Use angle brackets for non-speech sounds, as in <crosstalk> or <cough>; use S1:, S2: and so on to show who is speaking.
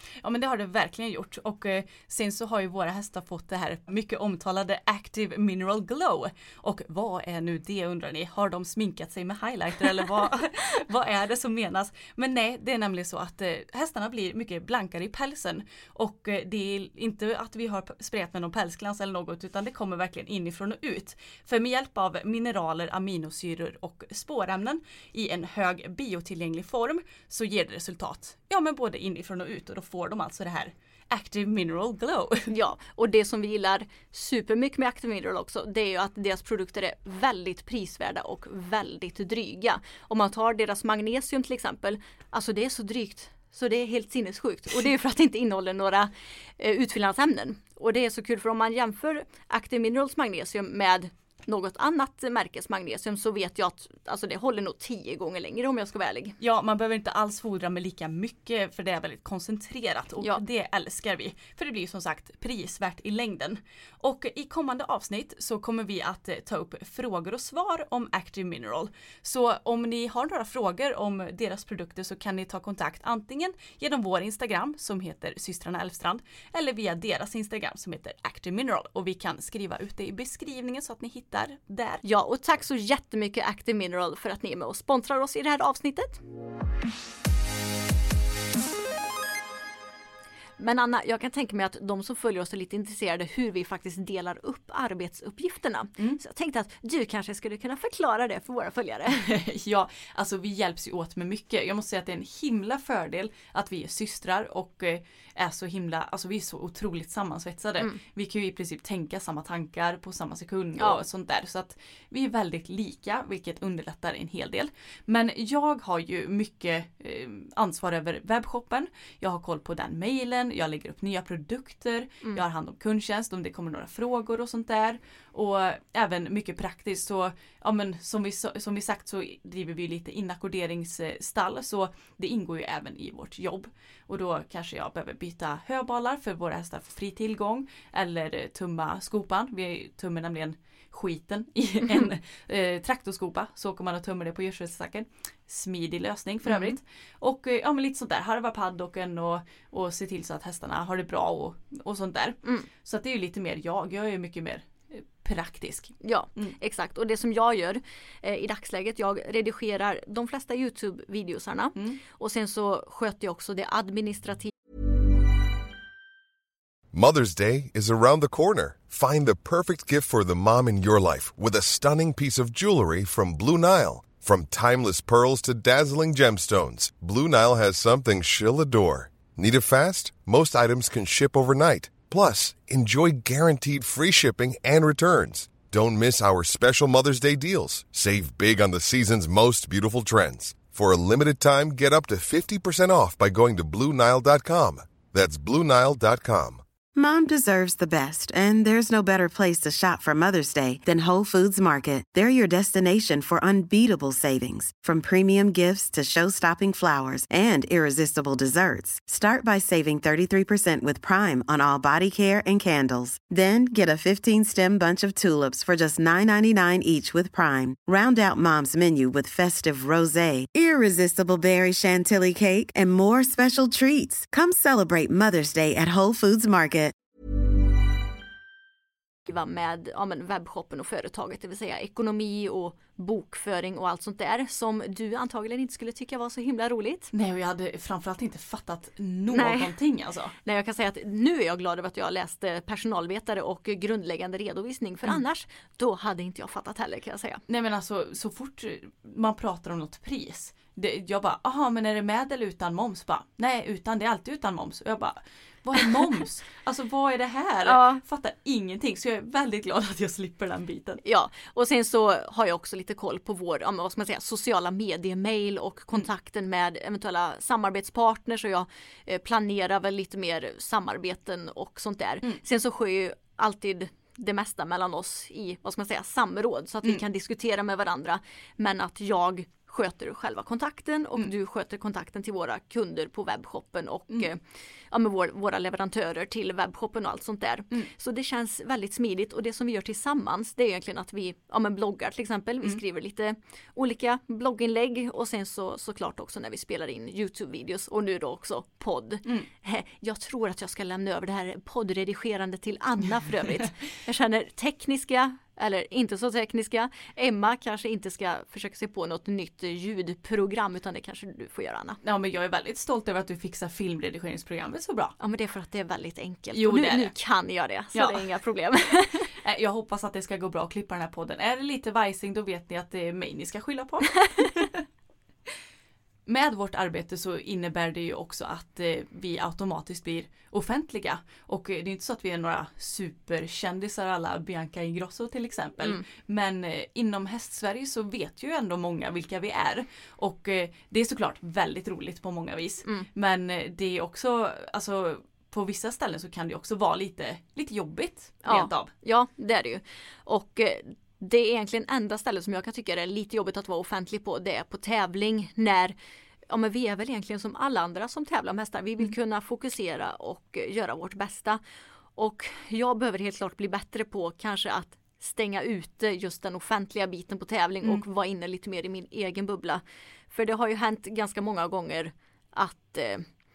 S1: Ja men det har det verkligen gjort och eh, sen så har ju våra hästar fått det här mycket omtalade Active Mineral Glow. Och vad är nu det undrar ni? Har de sminkat sig med highlighter eller vad, <laughs> vad är det som menas? Men nej, det är nämligen så att eh, hästarna blir mycket blankare i pälsen och eh, det är inte att vi har sprejat med någon pälsglans eller något utan det kommer verkligen inifrån och ut. För med hjälp av mineraler, aminosyror och spårämnen i en hög biotillgänglig form så ger det resultat. Ja men både inifrån och ut och då får de alltså det här Active Mineral Glow. <laughs>
S2: Ja, och det som vi gillar supermycket med Active Mineral också, det är ju att deras produkter är väldigt prisvärda och väldigt dryga. Om man tar deras magnesium till exempel, alltså det är så drygt så det är helt sinnessjukt. Och det är för att det inte innehåller några eh, utfyllnadsämnen. Och det är så kul för om man jämför Active Minerals magnesium med något annat märkes magnesium så vet jag att alltså det håller nog tio gånger längre om jag ska vara ärlig.
S1: Ja, man behöver inte alls fodra med lika mycket för det är väldigt koncentrerat och
S2: Ja.
S1: det älskar vi. För det blir som sagt prisvärt i längden. Och i kommande avsnitt så kommer vi att eh, ta upp frågor och svar om Active Mineral. Så om ni har några frågor om deras produkter så kan ni ta kontakt antingen genom vår Instagram som heter systrarna Elfstrand eller via deras Instagram som heter Active Mineral och vi kan skriva ut det i beskrivningen så att ni hittar där.
S2: Ja, och tack så jättemycket Active Mineral för att ni är med och sponsrar oss i det här avsnittet. Men Anna, jag kan tänka mig att de som följer oss är lite intresserade hur vi faktiskt delar upp arbetsuppgifterna. Så jag tänkte att du kanske skulle kunna förklara det för våra följare. <laughs>
S1: ja, alltså vi hjälps ju åt med mycket. Jag måste säga att det är en himla fördel att vi är systrar och eh, är så himla, alltså vi är så otroligt sammansvetsade. Vi kan ju i princip tänka samma tankar på samma sekund
S2: Ja.
S1: och sånt där. Så att vi är väldigt lika, vilket underlättar en hel del. Men jag har ju mycket eh, ansvar över webbshoppen. Jag har koll på den mejlen, jag lägger upp nya produkter, jag har hand om kundtjänst om det kommer några frågor och sånt där. Och även mycket praktiskt så, ja men som vi, som vi sagt så driver vi lite inackorderingsstall så det ingår ju även i vårt jobb. Och då kanske jag behöver byta höbalar för våra hästar får fri tillgång eller eh, tumma skopan. Vi tummar nämligen skiten i en eh, traktorskopa så åker man och tummar det på gödselstacken. Smidig lösning för övrigt. Och eh, ja men lite sånt där, harva paddocken och, och se till så att hästarna har det bra och, och sånt där. Så att det är ju lite mer jag, jag är ju mycket mer eh, praktisk.
S2: Ja, exakt. Och det som jag gör eh, i dagsläget, jag redigerar de flesta Youtube-videosarna och sen så sköter jag också det administrativa
S3: Mother's Day is around the corner. Find the perfect gift for the mom in your life with a stunning piece of jewelry from Blue Nile. From timeless pearls to dazzling gemstones, Blue Nile has something she'll adore. Need it fast? Most items can ship overnight. Plus, enjoy guaranteed free shipping and returns. Don't miss our special Mother's Day deals. Save big on the season's most beautiful trends. For a limited time, get up to 50% off by going to BlueNile.com. That's BlueNile.com.
S4: Mom deserves the best, and there's no better place to shop for Mother's Day than Whole Foods Market. They're your destination for unbeatable savings, from premium gifts to show-stopping flowers and irresistible desserts. Start by saving 33% with Prime on all body care and candles. Then get a 15-stem bunch of tulips for just $9.99 each with Prime. Round out Mom's menu with festive rosé, irresistible berry chantilly cake, and more special treats. Come celebrate Mother's Day at Whole Foods Market.
S2: Med ja, men webbshoppen och företaget, det vill säga ekonomi och bokföring och allt sånt där som du antagligen inte skulle tycka var så himla roligt.
S1: Nej och jag hade framförallt inte fattat någonting alltså.
S2: Nej jag kan säga att nu är jag glad över att jag läste personalvetare och grundläggande redovisning för annars då hade inte jag fattat heller kan jag säga.
S1: Nej men alltså så fort man pratar om något pris. Det, jag bara, aha men är det med eller utan moms? Bara, Nej utan, det är alltid utan moms. Och jag bara, vad är moms? alltså vad är det här?
S2: Ja.
S1: Fattar ingenting så jag är väldigt glad att jag slipper den biten.
S2: Ja, och sen så har jag också lite koll på vår, ja, vad ska man säga, sociala medier-mail och kontakten med eventuella samarbetspartners och jag eh, planerar väl lite mer samarbeten och sånt där. Sen så sker ju alltid det mesta mellan oss i, vad ska man säga, samråd så att vi kan diskutera med varandra. Men att jag sköter själva kontakten och du sköter kontakten till våra kunder på webbshoppen och eh, ja, med vår, våra leverantörer till webbshoppen och allt sånt där. Så det känns väldigt smidigt och det som vi gör tillsammans det är egentligen att vi ja, men bloggar till exempel. Vi skriver lite olika blogginlägg och sen så såklart också när vi spelar in Youtube-videos och nu då också podd. Eh, Jag tror att jag ska lämna över det här poddredigerande till Anna för övrigt. <laughs> Jag känner tekniska eller inte så tekniska. Emma kanske inte ska försöka sig på något nytt ljudprogram utan det kanske du får göra Anna.
S1: Ja men jag är väldigt stolt över att du fixar filmredigeringsprogrammet så bra.
S2: Ja men det är för att det är väldigt enkelt.
S1: Jo,
S2: nu,
S1: det är
S2: nu
S1: det.
S2: kan jag det så
S1: Ja.
S2: det är inga problem. <laughs>
S1: Eh, Jag hoppas att det ska gå bra att klippa den här podden. Är det lite vajsing då vet ni att det är mig ni ska skylla på. <laughs> Med vårt arbete så innebär det ju också att eh, vi automatiskt blir offentliga. Och eh, det är inte så att vi är några superkändisar alla Bianca Ingrosso till exempel. Men eh, inom hästsverige så vet ju ändå många vilka vi är. Och det är såklart väldigt roligt på många vis. Men eh, det är också, alltså på vissa ställen så kan det också vara lite, lite jobbigt rent
S2: ja.
S1: av.
S2: ja det är det ju. Och det är egentligen enda stället som jag kan tycka är lite jobbigt att vara offentlig på. Det är på tävling när Ja men vi är väl egentligen som alla andra som tävlar med hästar. Vi vill kunna fokusera och göra vårt bästa. Och jag behöver helt klart bli bättre på kanske att stänga ute just den offentliga biten på tävling och vara inne lite mer i min egen bubbla. För det har ju hänt ganska många gånger att eh,